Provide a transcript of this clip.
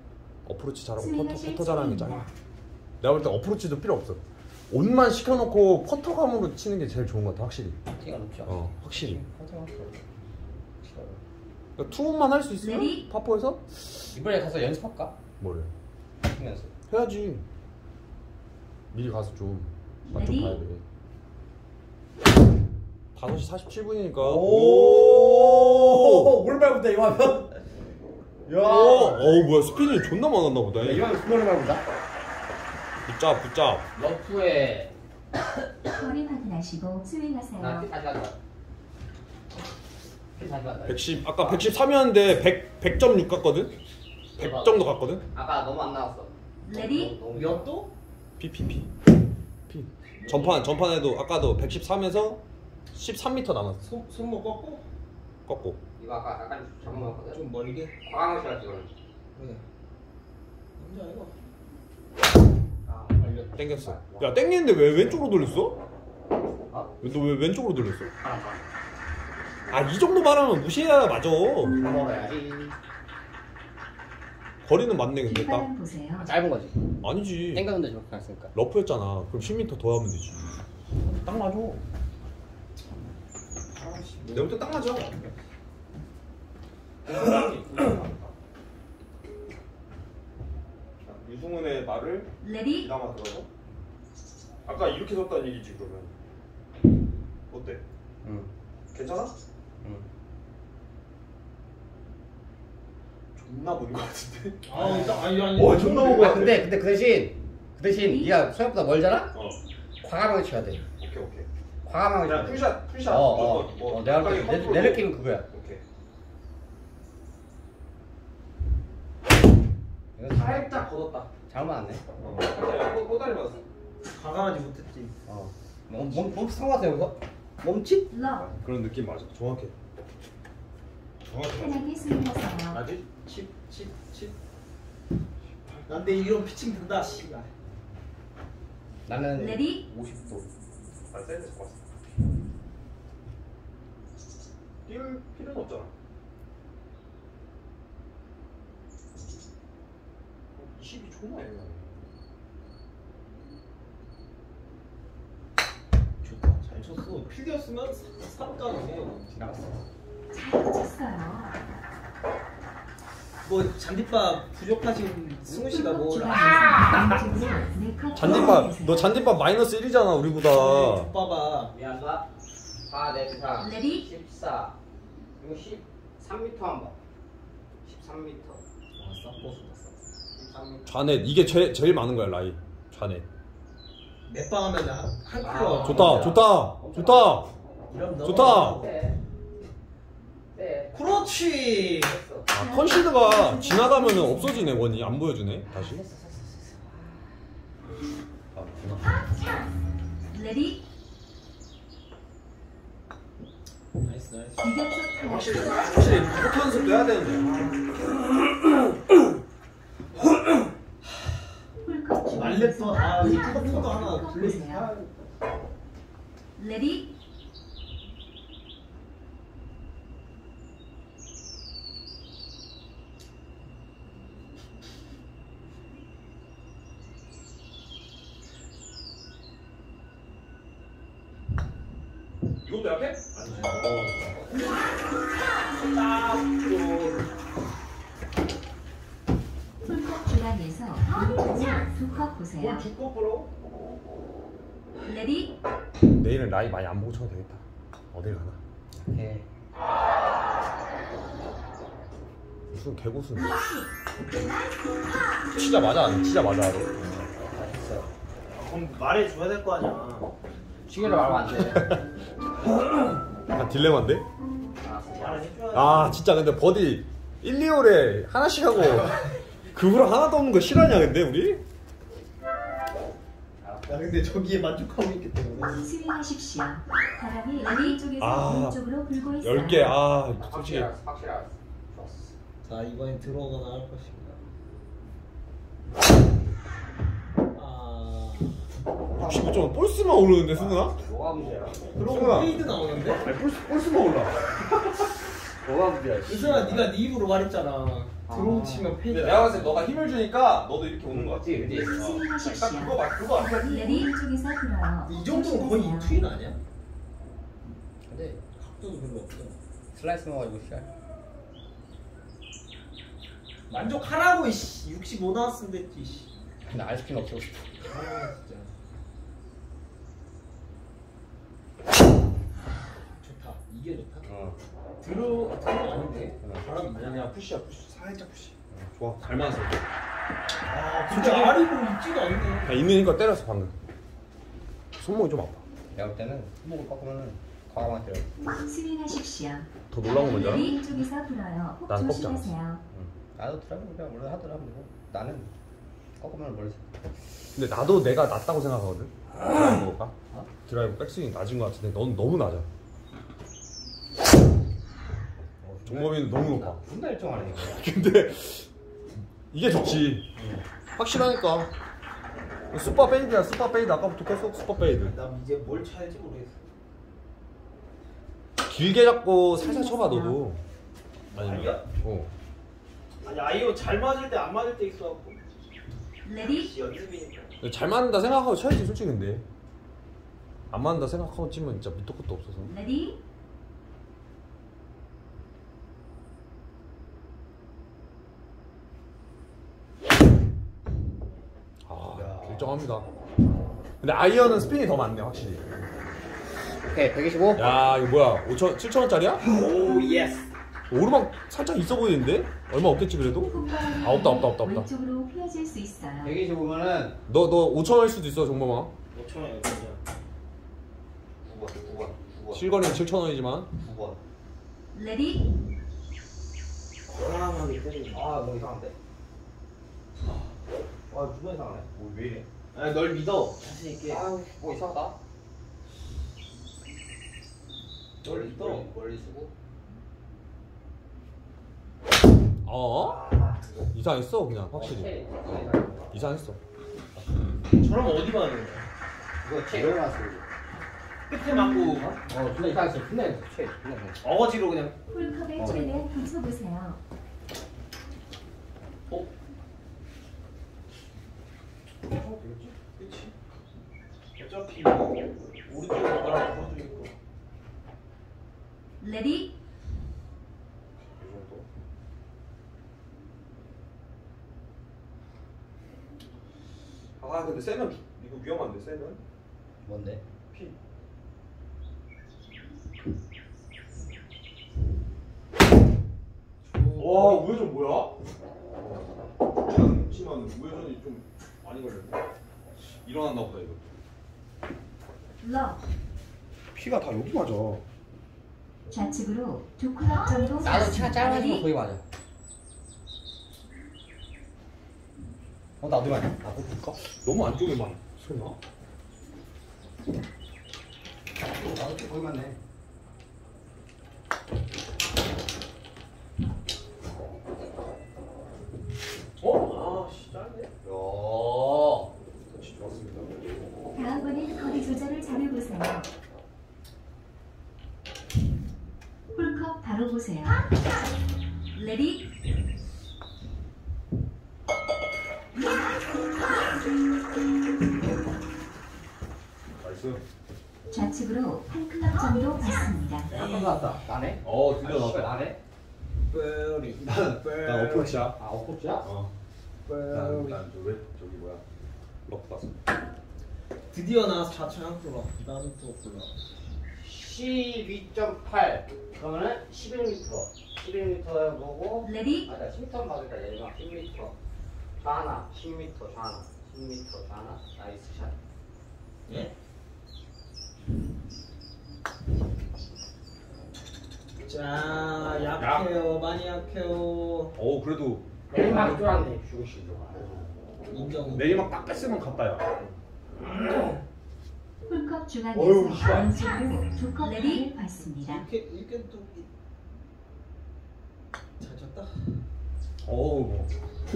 어프로치 잘하고 퍼터, 퍼터 잘하는 게 짱이야. 내가 볼 때 어프로치도 필요 없어. 옷만 시켜놓고 퍼터감으로 치는 게 제일 좋은 것 같아 확실히. 티가 높지 않아 어 확실히. 그러니까 투혼만 할 수 있으면? 파포에서? 이번에 가서 연습할까? 뭐래 연습 해야지. 미리 가서 좀 맛 좀? 봐야 돼. 5시 47분이니까. 오! 올발부터 이거 하면? 야! 어우 뭐야 스피닝 존나 많았나 보다 이거 하면 스몰을 말보다. 붙잡 붙잡 러프에. 거리 확인하시고 나 스윙하세요. 가자 다시 가자 110 아까 113이었는데 100 100.6 갔거든? 100 정도 갔거든? 아까 너무 안 나왔어 레디? 몇 도? PPP P 전판 전판에도 아까도 113에서 13m 남았어 손 손목 꺾고 꺾고 이거 아까 약간 잘못 먹었거든 좀 멀게. 과감하게 할 이거는 그래. 남자 이거. 아 걸렸다 땡겼어 야 땡기는데 왜 왼쪽으로 돌렸어? 어? 너왜 왼쪽으로 돌렸어? 아 이 정도 말하면 무시해야 맞아 먹어야지 거리는 맞네 근데 딱. 보세요. 짧은 거지. 아니지. 땡겼는데 저렇게 갔으니까. 러프였잖아. 그럼 10m 더 하면 되지. 딱 맞아 때딱 맞아 유승훈의 말을 레디? 이나마 들어서 아까 이렇게 섰다는 얘기지 그러면. 어때? 응. 괜찮아? 응. 존나 본것 같은데? 아 일단 아니 아니. 어, 존나 오고 아 근데 근데 그 대신 그 대신 네가 생각보다 멀잖아? 어. 과감하게 쳐야 돼. 오케이 오케이. 과감하게 그냥 쳐야 돼. 풀샷 풀샷. 어, 어, 무조건 뭐 어, 내가 볼때 내, 느낌은 그거야. 오케이. 이거 살짝 걷었다. 잘못 안네. 어, 살짝 꼬- 꼬다리 맞았어. 가감하지 못했지. 어. 몸, 몸, 몸 상하세요 여기서? 몸짓? 러 그런 느낌 맞아. 정확해. 정확해. 스윙하세요. 맞지? 칩, 칩, 칩. 난데 이런 피칭 된다, 씨발. 나는 레디? 50도 안 세야 될것 같아 띄울 필요는 없잖아 20이 존나 애매하네 좋다, 잘 쳤어. 필드였으면 삼가네. 지나갔어 잘 쳤어요. 뭐 잔디밥 부족하신 승우 씨가 뭐 기관 아! 잔디밥. 너 잔디밥 마이너스 1이잖아 우리보다. 오빠가 미안하다. 4, 4, 3 레디? 14 이거 13m 한번. 13m 아, 쌉버스 13m 좌넷 이게 제, 제일 많은 거야 라이 좌넷. 넷방 하면 한, 한 아, 킬로. 좋다 좋다 좋다. 좋다. 네. 네. 그렇지. 됐어. 아, 컨시드가 지나가면 없어지네 원이 안 보여주네 다시 됐어, 됐어, 됐어. 레디? 나이스, 나이스. 유격수 확실히 확실히 포트 연습도 해야 되는데 풀컵 중 말렙도 아, 이 뚜껑도 하나 블레이드. 보 내 앞에? 풀컵 주량에서 오른쪽으로 두컵 보세요. 두꺼 보러? 레디 내일은 라이 많이 안 보고 쳐도 되겠다. 어딜 가나? 오케이. 무슨 개고수. 치자 맞아 안 치자 맞아 알아. 그럼 말해줘야 될 거 아니야. 시계를 말하면 안 돼. 약간 딜레마인데? 아 진짜 근데 버디 1, 2월에 하나씩 하고 그 후로 하나도 없는 거 싫어하냐 근데 우리? 나 근데 저기에 만족하고 있기 때문에. 스윙하십시오. 바람이 레디 쪽에서 아, 오른쪽으로 불고 있어요. 10개 아 솔직히 알았어. 확실히 알았어. 좋았어. 자 이번엔 들어오거나 할 것입니다. 아 69점 볼스만 오르는데 승우야? 뭐가 문제야? 들어오면 페이드 나오는데? 아니 볼스, 볼스만 올라 뭐가 문제야? 이승아 네가 네 입으로 말했잖아. 들어오 치면 페이드. 봤을 때 너가 힘을 주니까 너도 이렇게 오는 거 같아 그치 그치. 스윙하십시오. 말 그거 아니야 쪽에서 들어요. 이 정도는 거의 인투인 아니야? 근데 각도도 별로 없어. 슬라이스 먹어가지고 시간. 만족하라고 이씨 65 나왔으면 됐지. 씨. 근데 아이스크림 없어. 아 진짜. 좋다. 이게 좋다. 어. 들어 들어 아닌데. 바람이 아니야 그냥 푸시야 푸시 살짝 푸시 좋아 잘 맞았어 아 솔직히 아리고 있지도 않네. 그냥 있는 힘껏 때렸어 방금 손목이 좀 아파 내가 볼 때는 손목을 꺾으면은 과감하게 때려. 스윙하십시오. 더 놀라운 건 뭔지 알아? 레디 쪽에서 불어요. 꼭난 꺾지 않았어. 나도 드라이브 그냥 원래 하더라고. 나는 꺾으면 멀리. 근데 나도 내가 낮다고 생각하거든 드라이버가 드라이버 백스윙 낮은 거 같은데 넌 너무 낮아 종범이는 너무 높아 존나 일정 하네 이거. 근데 이게 좋지 확실하니까 슈퍼 페이드야 슈퍼 페이드 아까부터 계속 슈퍼 페이드 난 이제 뭘 차야지 모르겠어. 길게 잡고 살살 쳐봐 너도 아니야? 어. 아니 아이오 잘 맞을 때 안 맞을 때 있어갖고. 레디 연습이니까. 잘 맞는다 생각하고 쳐야지 솔직히 근데 안 맞는다 생각하고 치면 진짜 밑도 끝도 없어서 레디 아 결정합니다 근데 아이언은 스핀이 더 많네 확실히 오케이 125. 야 이거 뭐야 5천 7천 원짜리야? 오 예스. 오르막 살짝 있어 보이는데? 얼마 없겠지 그래도? 아, 없다, 없다, 없다, 없다. 왼쪽으로 휘어질 수 있어요. 125면은 너 너 5천 원일 수도 있어 종범아 5천 원이야 진짜. 9번 9번 9번 실거래는 7천 원이지만 9번. 레디 편안하게 때리는. 아뭐 이상한데? 아 누가 이상하네. 뭐왜 이래? 아 널 믿어. 자신 있게. 아뭐 이상하다. 널 믿어. 멀리 쓰고. 어? 이상했어 그냥 확실히. 이상했어 저럼 어디 가는 거야? 이거 체 일어났어 이거. 끝에 맞고 어 존나 이상했어. 체 존나 이상했어. 어거지로 그냥. 홀컵에 어. 최대한 붙여보세요. 어? 어 되겠지? 어차피 뭐 오른쪽으로 가라 보여주니까. 레디 이 정도 아 근데 세면 이거 위험한데 세면 뭔데? 피 와 우회전 뭐야? 않지만 우회전이 좀 많이 걸렸네 일어났나 보다 이거 러 피가 다 여기 맞아 좌측으로 두 클럽 정도 나도 차가 짧아지면 거의 맞아. 어 나도 맞아. 나도 볼까? 너무 안쪽에만 설마 나도 거의 맞네. 아, 나네? 뻘이. 난 어프로치야 아, 어코치야? 어 뻘이. 난저왜 저기 뭐야 러프 갔어 드디어 나와서 좌측 한 클럽. 나는 또 골라. 12.8. 그러면은 11m. 11m 보고. 레디 아, 나 10m 맞을까? 얘가 10m. 저 하나, 10m, 저 하나, 10m, 저 하나. 나이스 샷. 예? 자, 약해요. 많이 약해요. 어 그래도 내리막 쫄았네, 주우씨. 인정. 내리막 딱 뺐으면 갔다 야 홀컵 어휴, 중앙에서 씨발. 왼쪽으로 두컵 레디 받습니다. 이렇게 이렇게 또. 잘 쳤다. 어우 뭐